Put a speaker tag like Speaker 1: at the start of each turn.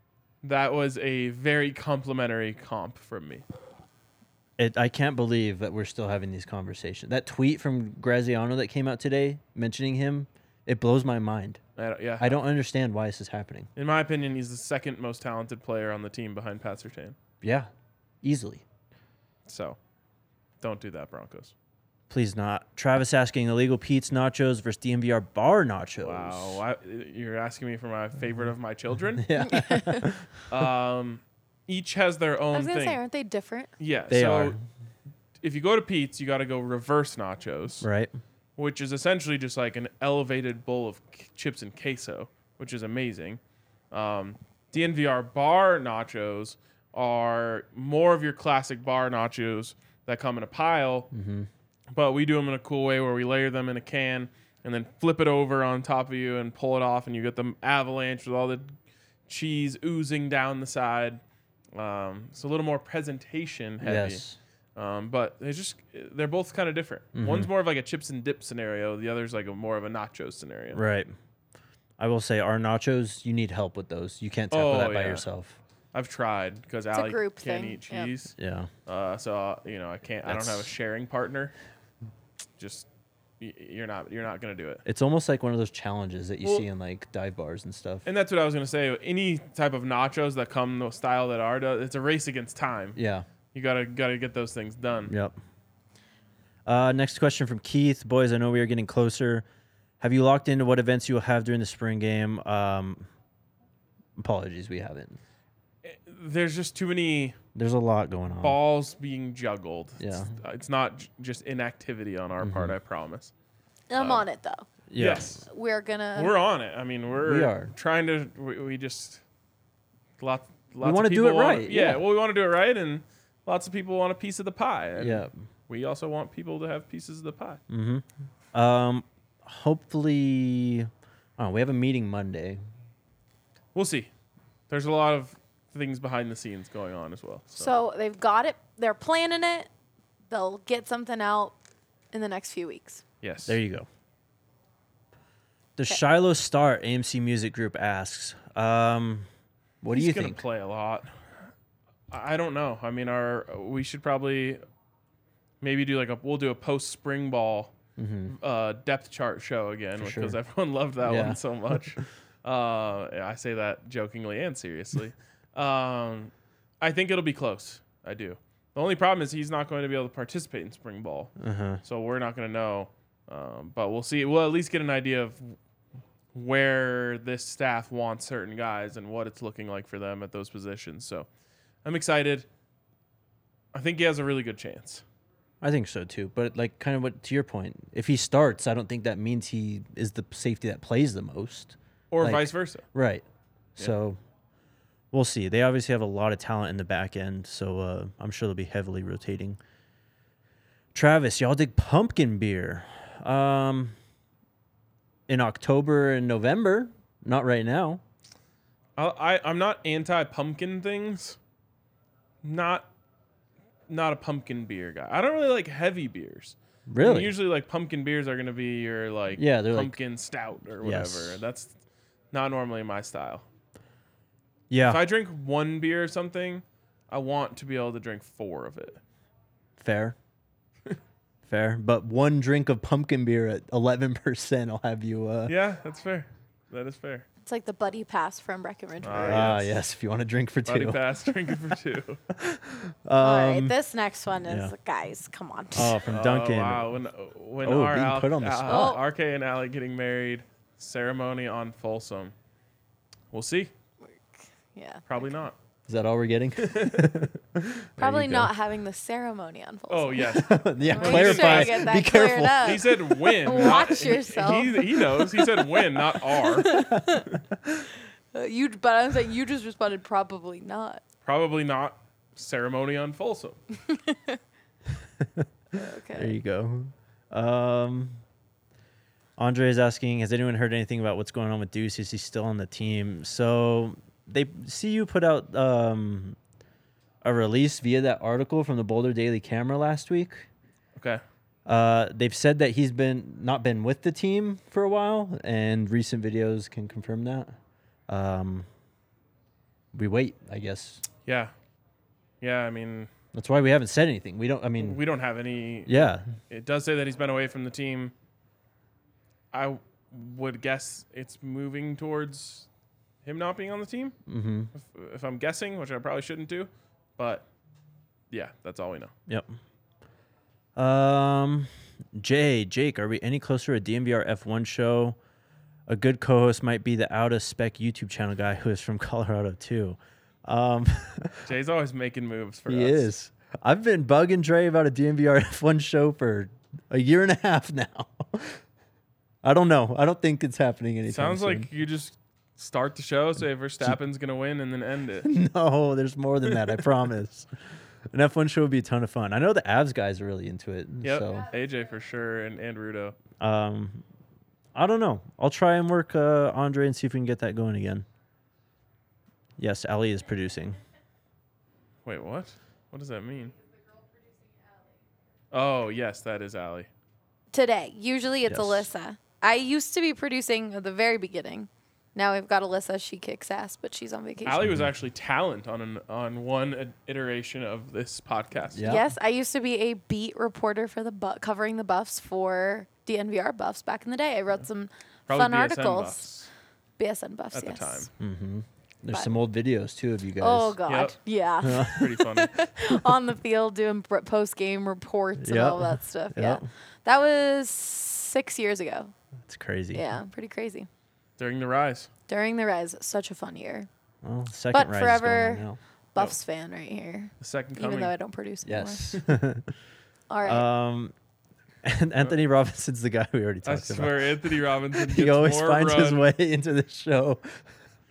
Speaker 1: That was a very complimentary comp from me.
Speaker 2: It, I can't believe that we're still having these conversations. That tweet from Graziano that came out today mentioning him, it blows my mind.
Speaker 1: I don't, yeah,
Speaker 2: I don't understand why this is happening.
Speaker 1: In my opinion, he's the second most talented player on the team behind Pat Surtain.
Speaker 2: Yeah, easily.
Speaker 1: So, don't do that, Broncos.
Speaker 2: Please not. Travis asking illegal Pete's nachos versus DMVR bar nachos.
Speaker 1: Wow, I, you're asking me for my favorite of my children.
Speaker 2: Yeah.
Speaker 1: um, each has their own
Speaker 3: I was gonna
Speaker 1: thing.
Speaker 3: say, aren't they different?
Speaker 1: yeah,
Speaker 2: They
Speaker 1: so
Speaker 2: are.
Speaker 1: if you go to Pete's, you got to go reverse nachos,
Speaker 2: right.
Speaker 1: which is essentially just like an elevated bowl of c- chips and queso, which is amazing. Um, DNVR bar nachos are more of your classic bar nachos that come in a pile, but we do them in a cool way where we layer them in a can and then flip it over on top of you and pull it off, and you get the avalanche with all the cheese oozing down the side. Um, it's a little more presentation heavy.
Speaker 2: Yes.
Speaker 1: Um, but they just they're both kind of different.
Speaker 2: Mm-hmm.
Speaker 1: One's more of like a chips and dip scenario. The other's like a more of a nacho scenario.
Speaker 2: Right. I will say our nachos, you need help with those. You can't tackle
Speaker 1: Oh,
Speaker 2: that by
Speaker 1: yeah.
Speaker 2: yourself.
Speaker 1: I've tried because Allie
Speaker 3: group
Speaker 1: can't
Speaker 3: thing,
Speaker 1: eat
Speaker 3: yep.
Speaker 1: cheese,
Speaker 2: Yeah.
Speaker 1: uh, so uh, you know I can't. I don't have a
Speaker 2: That's-
Speaker 1: sharing partner. Just y- you're not you're not gonna do it.
Speaker 2: It's almost like one of those challenges that you
Speaker 1: Well-
Speaker 2: see in like dive bars and stuff.
Speaker 1: And that's what I was gonna say. Any type of nachos that come the style that are does, it's a race against time.
Speaker 2: yeah.
Speaker 1: You gotta gotta get those things done.
Speaker 2: Yep. Uh, next question from Keith. Boys, I know we are getting closer. Have you locked into what events you will have during the spring game? Um, apologies, we haven't.
Speaker 1: There's just too many
Speaker 2: There's a lot going on.
Speaker 1: balls being juggled.
Speaker 2: Yeah. Mm-hmm.
Speaker 1: It's, uh, it's not j- just inactivity on our part. I promise.
Speaker 3: I'm on it though.
Speaker 2: Yeah.
Speaker 1: Yes.
Speaker 3: We're gonna.
Speaker 1: Um, we're on it. I mean, we're
Speaker 2: Uh, We are.
Speaker 1: trying to. We, we just lots. lots
Speaker 2: wanna
Speaker 1: of
Speaker 2: do
Speaker 1: people
Speaker 2: it
Speaker 1: wanna-
Speaker 2: right,
Speaker 1: yeah,
Speaker 2: yeah.
Speaker 1: Well, we want to do it right, and lots of people want a piece of the pie. and
Speaker 2: Yeah. Mm.
Speaker 1: We also want people to have pieces of the pie.
Speaker 2: Um, hopefully, oh, we have a meeting Monday.
Speaker 1: We'll see. There's a lot of things behind the scenes going on as well. So,
Speaker 3: So they've got it. They're planning it. They'll get something out in the next few weeks.
Speaker 1: yes.
Speaker 2: There you go. The Shiloh Star AMC Music Group asks, um, "What
Speaker 1: He's
Speaker 2: do you
Speaker 1: gonna
Speaker 2: think?"
Speaker 1: play a lot. I I don't know. I mean, our we should probably maybe do like a we'll do a post spring ball uh, depth chart show again because
Speaker 2: Mm-hmm. sure.
Speaker 1: everyone loved that
Speaker 2: Yeah.
Speaker 1: one so much. uh, I say that jokingly and seriously. um, I think it'll be close. I do. The only problem is he's not going to be able to participate in spring ball,
Speaker 2: Uh-huh.
Speaker 1: so we're not going to know. Um, but we'll see. We'll at least get an idea of where this staff wants certain guys and what it's looking like for them at those positions. So I'm excited. I think he has a really good chance.
Speaker 2: I think so too. But like, kind of what to your point, if he starts, I don't think that means he is the safety that plays the most.
Speaker 1: Or
Speaker 2: Like-
Speaker 1: vice versa.
Speaker 2: Right. So we'll see. They obviously have a lot of talent in the back end, so uh, I'm sure they'll be heavily rotating. Travis, y'all dig pumpkin beer. Um, in October and November, not right now.
Speaker 1: I, I I'm not anti pumpkin things. Not not a pumpkin beer guy. I don't really like heavy beers. And
Speaker 2: Really?
Speaker 1: usually like pumpkin beers are gonna be your like
Speaker 2: Yeah, they're like-
Speaker 1: pumpkin stout or whatever.
Speaker 2: Yes.
Speaker 1: That's not normally my style.
Speaker 2: yeah.
Speaker 1: If I drink one beer or something, I want to be able to drink four of it.
Speaker 2: fair. fair. But one drink of pumpkin beer at 11%, I'll have you. Uh,
Speaker 1: Yeah, that's fair. That is fair.
Speaker 3: It's like the buddy pass from Breckenridge. Brewery.
Speaker 2: Ah, yes. if you want to drink for
Speaker 1: Body
Speaker 2: two.
Speaker 1: pass, drinking for two.
Speaker 3: All
Speaker 1: Um,
Speaker 3: right, this next one is
Speaker 2: yeah.
Speaker 3: guys. Come on.
Speaker 2: Oh, from Duncan.
Speaker 1: Oh, wow, when when
Speaker 2: Oh,
Speaker 1: our
Speaker 2: being
Speaker 1: Al-
Speaker 2: put on the
Speaker 1: uh,
Speaker 2: spot.
Speaker 1: RK and Allie getting married ceremony on Folsom. We'll see.
Speaker 3: yeah.
Speaker 1: Probably not.
Speaker 2: Is that all we're getting?
Speaker 3: Probably
Speaker 2: go.
Speaker 3: not having the ceremony on full.
Speaker 1: Oh yes,
Speaker 2: yeah,
Speaker 3: Make Sure
Speaker 2: clarify.
Speaker 3: you get that
Speaker 2: Be
Speaker 3: cleared
Speaker 2: careful.
Speaker 3: up.
Speaker 1: he said win.
Speaker 3: Watch
Speaker 1: not- he-
Speaker 3: yourself.
Speaker 1: He, he knows. He said win, not R.
Speaker 3: Uh, you, but I'm saying you just responded probably not.
Speaker 1: Probably not ceremony on Folsom.
Speaker 3: Okay.
Speaker 2: There you go. Um, Andre is asking, has anyone heard anything about what's going on with Deuce? Is he still on the team? So they see you put out um, a release via that article from the Boulder Daily Camera last week.
Speaker 1: Okay.
Speaker 2: Uh, they've said that he's been not been with the team for a while, and recent videos can confirm that. Um, we wait, I guess.
Speaker 1: Yeah. Yeah, I mean,
Speaker 2: That's why we haven't said anything. We don't. I mean,
Speaker 1: we don't have any.
Speaker 2: yeah,
Speaker 1: It does say that he's been away from the team. I w- would guess it's moving towards him not being on the team,
Speaker 2: mm-hmm.
Speaker 1: if, if I'm guessing, which I probably shouldn't do. But yeah, that's all we know.
Speaker 2: yep. Um, Jay, Jake, are we any closer to DMVR F1 show? A good co-host might be the out of spec YouTube channel guy who is from Colorado too. Um,
Speaker 1: Jay's always making moves for
Speaker 2: he
Speaker 1: us.
Speaker 2: is. I've been bugging Dre about a DMVR F1 show for a year and a half now. I don't know. I don't think it's happening anytime.
Speaker 1: Sounds
Speaker 2: soon.
Speaker 1: like you just start the show, say Verstappen's gonna win, and then end it.
Speaker 2: No, there's more than that. I promise. An F1 show would be a ton of fun. I know the Avs guys are really into it.
Speaker 1: Yep,
Speaker 2: So,
Speaker 1: AJ for sure, and and Rudo.
Speaker 2: um, I don't know. I'll try and work uh, Andre and see if we can get that going again. Yes, Ali is producing.
Speaker 1: Wait, what? What does that mean? Oh yes, that is Allie.
Speaker 3: Today, usually it's
Speaker 2: Yes.
Speaker 3: Alyssa. I used to be producing at the very beginning. Now we've got Alyssa. She kicks ass, but she's on vacation.
Speaker 1: Allie was actually talent on an, on one i- iteration of this podcast.
Speaker 2: Yeah.
Speaker 3: Yes, I used to be a beat reporter for the bu- covering the buffs for DNVR buffs back in the day. I wrote some
Speaker 1: probably
Speaker 3: fun
Speaker 1: BSN
Speaker 3: articles.
Speaker 1: buffs
Speaker 3: BSN buffs
Speaker 1: at
Speaker 3: yes.
Speaker 1: the time.
Speaker 2: There's
Speaker 3: But-
Speaker 2: some old videos too of you guys.
Speaker 3: Oh god,
Speaker 1: Yep.
Speaker 3: yeah,
Speaker 1: Pretty funny.
Speaker 3: on the field doing post game reports and
Speaker 2: Yep.
Speaker 3: all that stuff.
Speaker 2: Yep.
Speaker 3: Yeah, that was six years ago.
Speaker 2: It's crazy.
Speaker 3: Yeah, pretty crazy.
Speaker 1: During the rise,
Speaker 3: During the rise, such a fun year.
Speaker 2: Well, second
Speaker 3: But
Speaker 2: rise is
Speaker 3: forever-
Speaker 2: going on now.
Speaker 3: Buffs fan right here.
Speaker 1: the second
Speaker 3: Even
Speaker 1: coming.
Speaker 3: though I don't produce anymore.
Speaker 2: Yes.
Speaker 3: All right.
Speaker 2: um, and Anthony Robinson's the guy we already
Speaker 1: I
Speaker 2: talked
Speaker 1: swear,
Speaker 2: about.
Speaker 1: Anthony Robinson. Gets
Speaker 2: He always
Speaker 1: more
Speaker 2: finds his
Speaker 1: run.
Speaker 2: way into the show.